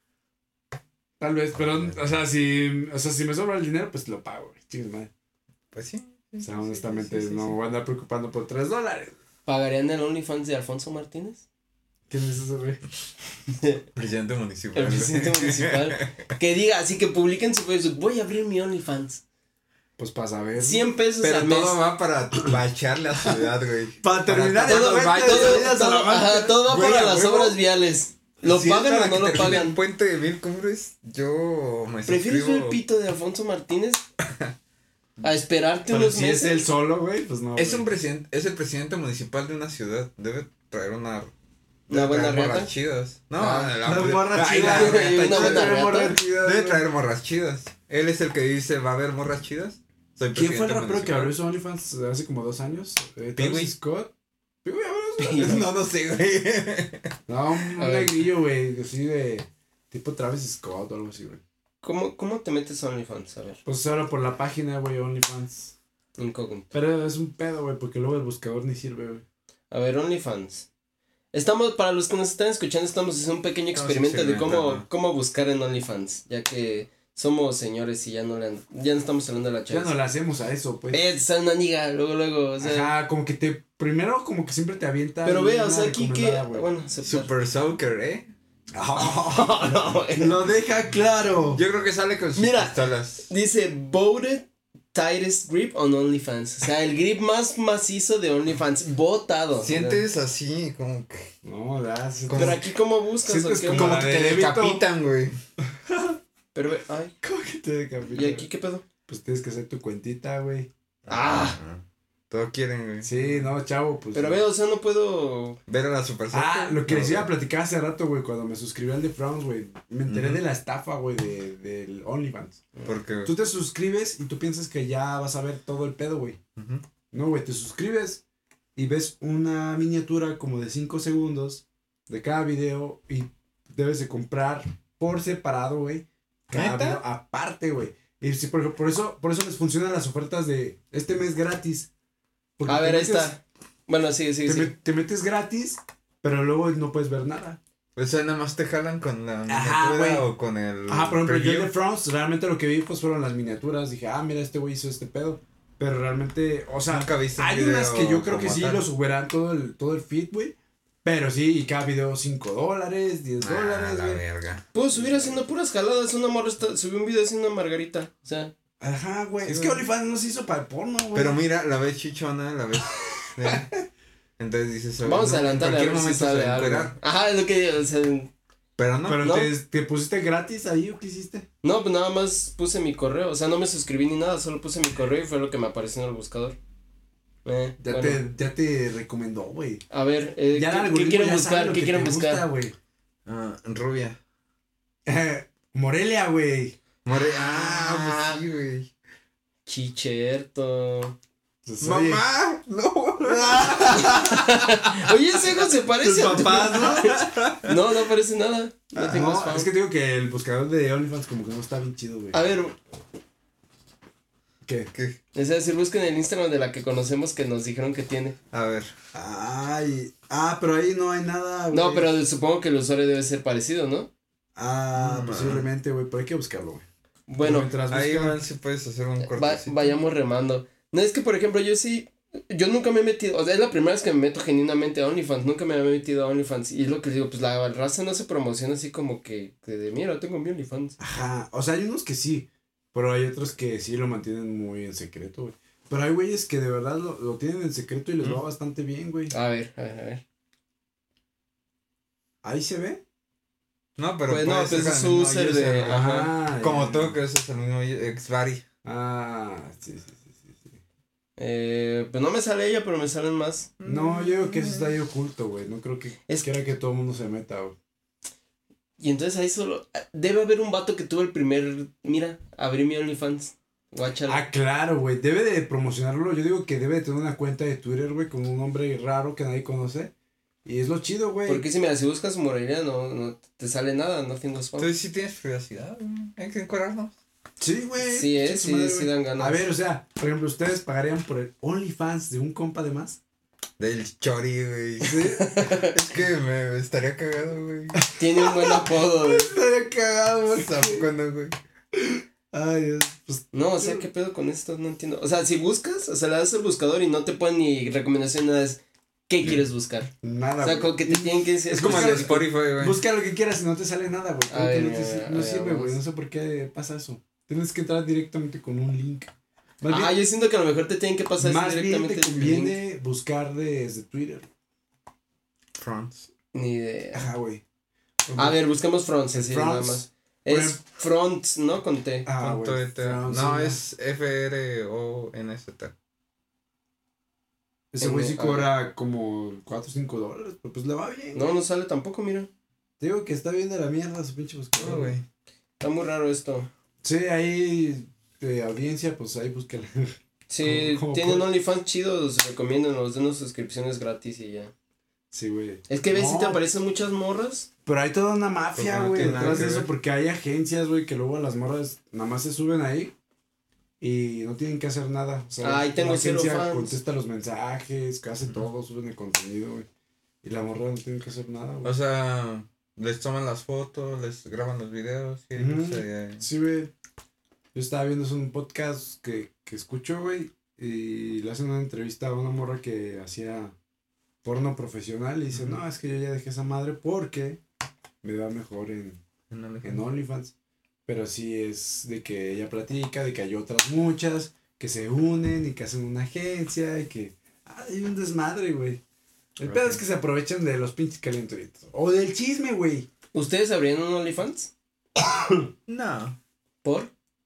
Tal vez, pero, o sea, si, o sea, si me sobra el dinero, pues lo pago, güey. Chingues, madre. Pues sí. O sí, sí, sea, honestamente, sí, sí, no me sí. voy a andar preocupando por tres dólares. ¿Pagarían el OnlyFans de Alfonso Martínez? ¿Quién es ese, güey? Presidente municipal. El presidente municipal. Que diga, así que publiquen su Facebook, voy a abrir mi OnlyFans. Pues para saber. 100 pesos Pero al mes. todo va para bachar la ciudad, güey. Para terminar para en Todo, los va- baños, todo- salidas a todo- la banca. ajá, todo va Güey, para a las huevo. obras viales. ¿Lo Si es pagan para o no que lo termine pagan? el puente de mil cumbres, yo me ¿Prefieres ver el suscribo. pito de Alfonso Martínez? A esperarte Pero unos si es meses. él solo, güey, pues no. Es güey. un presidente, es el presidente municipal de una ciudad, debe traer una Una debe buena traer morras riata. chidas. No, Ah, la- Las morras Ay, la- chidas, güey, güey, una buena debe rata. morras chidas, debe güey. traer morras chidas. Él es el que dice, ¿va a haber morras chidas? Soy ¿Quién fue el presidente rapero que municipal. abrió su OnlyFans hace como dos años? Pee Eh, Travis Wee. Scott. Pee Wee abrió su- No, no sé, güey. No, un A ver. negrillo, güey, así de tipo Travis Scott o algo así, güey. ¿Cómo, ¿Cómo te metes a OnlyFans? A ver, Pues solo por la página, güey, OnlyFans. incógnito. Pero es un pedo, güey, porque luego el buscador ni sirve, güey. A ver, OnlyFans. Estamos, para los que nos están escuchando, estamos haciendo un pequeño Estamos experimento de cómo, experimentando. cómo buscar en OnlyFans, ya que somos señores y ya no le, ya no estamos hablando de la Ya chava. no le hacemos a eso, pues. Eh, está una niga, luego, luego, o sea, Ajá, como que te. Primero, como que siempre te avienta. pero vea, o una sea, aquí que, recomendada, güey. bueno, se Super Soaker, ¿eh? No, güey. Lo deja claro. Yo creo que sale con sus Mira. pistolas. Dice, voted tightest grip on OnlyFans, o sea, el grip más macizo de OnlyFans, votado. Sientes así, como que... No, da. sí, Pero aquí, ¿cómo buscas? Sientes ¿O qué? como Como la que de te Débito. decapitan, güey. Pero, ve- ay, como que te decapita, ¿y aquí güey. qué pedo? Pues tienes que hacer tu cuentita, güey. Ah. Todo quieren, güey. Sí, no, chavo, pues. Pero no. veo, o sea, no puedo. Ver a la Super Ah, Soccer. lo que No, les iba a güey. platicar hace rato, güey, cuando me suscribí al de Frowns, güey. Me enteré Ujú. de la estafa, güey, de, del OnlyFans. Porque. Tú te suscribes y tú piensas que ya vas a ver todo el pedo, güey. Ujú. No, güey, te suscribes y ves una miniatura como de 5 segundos de cada video y debes de comprar por separado, güey. Cada ¿Neta? video aparte, güey. Y sí, por, por eso, por eso les funcionan las ofertas de este mes gratis. Porque A te ver, ahí metes- está. Bueno, sí, sí, Te, sí. met- te metes gratis, pero luego no puedes ver nada. Pues, O sea, nada más te jalan con la Ajá, miniatura güey. o con el. Ajá, Ah, por ejemplo, yo preview. de France, realmente lo que vi pues fueron las miniaturas. Dije, ah, mira, este güey hizo este pedo. Pero realmente, o sea, Nunca viste un Hay unas este video que yo creo que como sí tal. lo subirán todo el, todo el feed, güey. Pero sí, y cada video 5 dólares, 10 Ah, dólares, la güey. verga. Puedo subir haciendo puras jaladas. Una morra está- subió un video haciendo una margarita. O sea, Ajá, güey. Sí, Es que güey. OnlyFans no se hizo para el porno, güey. Pero mira, la ves chichona, la ves. ¿eh? Entonces dices. oye, vamos no, a en adelantarle a cualquier ver si momento se sale va a algo. encuerar. Ajá, es lo que. O sea, Pero no. Pero ¿no? te, te pusiste gratis ahí o qué hiciste? no, pues nada más puse mi correo. O sea, no me suscribí ni nada, solo puse mi correo y fue lo que me apareció en el buscador. Eh, Ya, bueno. te, ya te recomendó, güey. A ver, eh, Ya ¿qué- el ¿qué, algoritmo quieren ya sabe buscar? lo ¿Qué que quieren te buscar? gusta, güey. Ah, rubia. Morelia, güey. More... Ah, Ah, pues sí, güey. Chicherto. Pues, oye, ¡Mamá! ¡No! Oye, ese hijo se Tus parece a tu- papás, ¿no? No, no parece nada. No Ah, tengo no, spam. es que te digo que el buscador de OnlyFans como que no está bien chido, güey. A ver, ¿Qué? ¿Qué? es decir, busquen el Instagram de la que conocemos que nos dijeron que tiene. A ver. Ay. Ah, pero ahí no hay nada, güey. No, pero supongo que el usuario debe ser parecido, ¿no? Ah, Mm. posiblemente, güey, pero hay que buscarlo, güey. Bueno, Mientras Ahí busca- van si puedes hacer un va- cortecito. vayamos remando. No, es que, por ejemplo, yo sí, yo nunca me he metido, o sea, es la primera vez que me meto genuinamente a OnlyFans, nunca me había metido a OnlyFans. Y es lo que les digo, pues la raza no se promociona así como que, que de, mira, tengo mi OnlyFans. Ajá, o sea, hay unos que sí, pero hay otros que sí lo mantienen muy en secreto, güey. Pero hay güeyes que de verdad lo, lo tienen en secreto y les Mm. va bastante bien, güey. A ver, a ver, a ver. Ahí se ve. No, pero. Pues no, puede ser pues con es el mismo user user, de- güey. ajá. Ah, ya. Como tú, que usas el mismo ex Bari. Ah, sí, sí, sí, sí, sí. Eh, pues no me sale ella, pero me salen más. No, yo digo que eso está ahí oculto, güey. No creo que Es- quiera que todo el mundo se meta, güey. Y entonces ahí solo, debe haber un vato que tuvo el primer, mira, abrí mi OnlyFans. Guáchala. Ah, claro, güey. Debe de promocionarlo. Yo digo que debe de tener una cuenta de Twitter, güey, con un nombre raro que nadie conoce. Y es lo chido, güey. Porque si mira, si buscas Morelia no, no te sale nada, no tengo spam. Entonces sí tienes privacidad. güey. Hay que encuadrarnos. Sí, güey. Sí, eh, Chinga su sí, madre, sí güey. dan ganas. A ver, o sea, por ejemplo, ¿ustedes pagarían por el OnlyFans de un compa de más? Del chori, güey. es que me estaría cagado, güey. Tiene un buen apodo. güey. Estaría cagado, güey. Cuando, güey. Ay, Dios, pues, No, o sea, ¿qué pedo con esto? No entiendo. O sea, si buscas, o sea, le das al buscador y no te ponen ni recomendaciones. ¿Qué quieres buscar? nada, O sea, Ah, güey. como que te tienen que decir. Es como el de buscar- Ah, Spotify, güey. Busca lo que quieras y no te sale nada, güey. A Creo que ver, no a te ver, sir- a no ver, sirve, vamos. güey. No sé por qué pasa eso. Tienes que entrar directamente con un link. Más Ah, yo siento que a lo mejor te tienen que pasar bien, más bien directamente te el link. conviene buscar desde Twitter. France. Ni de. Ajá, güey. A ver, buscamos fronts, así nada Fronts. más. Por Es fronts, ¿no? Conté. Ah, Punto güey. ET. Frowns, No, sí, es F-R-O-N-Z. Ese güey sí cobra como 4 o 5 dólares, pero pues le va bien. No, no sale tampoco, mira. Te digo que está bien de la mierda su pinche buscador, No, güey. Está muy raro esto. Sí, ahí de audiencia, pues ahí búsquela. Si ¿Cómo- cómo tienen puede? OnlyFans chidos, recomiéndanos, denos suscripciones gratis y ya. Sí, güey. Es que ves si te No. aparecen muchas morras. Pero hay toda una Pues mafia, no güey, tiene nada detrás que de eso, ver. porque hay agencias, güey, que luego las morras nada más se suben ahí y no tienen que hacer nada. O sea, Ay, la tengo cero agencia fans. contesta los mensajes, hace Ujú. todo, suben el contenido, güey. Y la morra no tiene que hacer nada, O güey. sea, les toman las fotos, les graban los videos. Y ellos Ujú. se- Sí, güey. Yo estaba viendo eso en un podcast que, que escucho, güey, y le hacen una entrevista a una morra que hacía porno profesional y dice, Ujú. no, es que yo ya dejé esa madre porque me va mejor en, en el- en OnlyFans. Pero sí es de que ella platica, de que hay otras muchas que se unen y que hacen una agencia y que ah, hay un desmadre, güey. El pedo es que se aprovechan de los pinches calenturitos. O del chisme, güey. ¿Ustedes abrían un OnlyFans? No. ¿Por?